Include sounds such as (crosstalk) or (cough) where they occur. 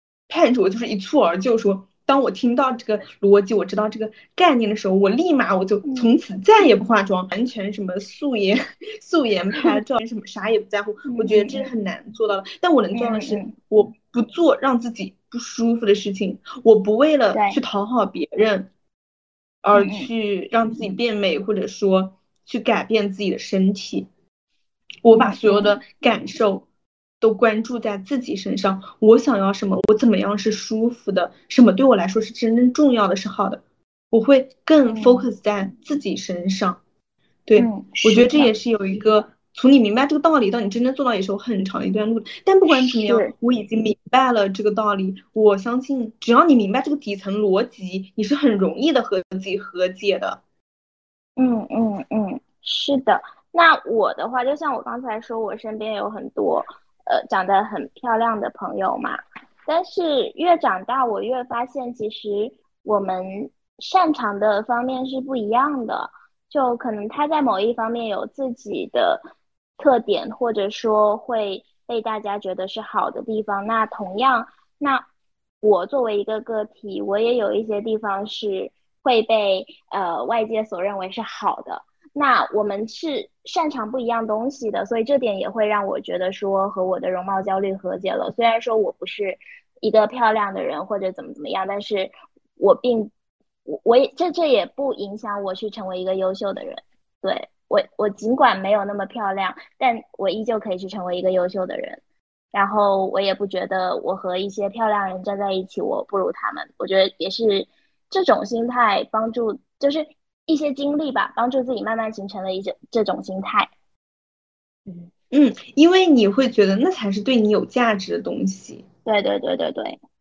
盼着我，就是一蹴而就说。当我听到这个逻辑，我知道这个概念的时候，我立马我就从此再也不化妆，完全什么素颜 (laughs) 素颜 (laughs) 拍照，什么啥也不在乎。我觉得这是很难做到的，但我能做到的是，我不做让自己不舒服的事情，我不为了去讨好别人而去让自己变美，或者说去改变自己的身体，我把所有的感受。都关注在自己身上，我想要什么，我怎么样是舒服的，什么对我来说是真正重要的是好的，我会更 focus 在自己身上。对，我觉得这也是有一个从你明白这个道理到你真正做到也是有很长一段路。但不管怎么样，我已经明白了这个道理。我相信只要你明白这个底层逻辑，你是很容易的和自己和解的。嗯嗯嗯，是的。那我的话，就像我刚才说，我身边有很多。呃，长得很漂亮的朋友嘛，但是越长大，我越发现其实我们擅长的方面是不一样的。就可能他在某一方面有自己的特点，或者说会被大家觉得是好的地方。那同样，那我作为一个个体，我也有一些地方是会被呃外界所认为是好的。那我们是擅长不一样东西的，所以这点也会让我觉得说和我的容貌焦虑和解了。虽然说我不是一个漂亮的人或者怎么怎么样，但是我并我我也这这也不影响我去成为一个优秀的人。对我我尽管没有那么漂亮，但我依旧可以去成为一个优秀的人。然后我也不觉得我和一些漂亮人站在一起我不如他们。我觉得也是这种心态帮助就是。一些经历吧，帮助自己慢慢形成了一种这种心态。嗯嗯，因为你会觉得那才是对你有价值的东西。对对对对对，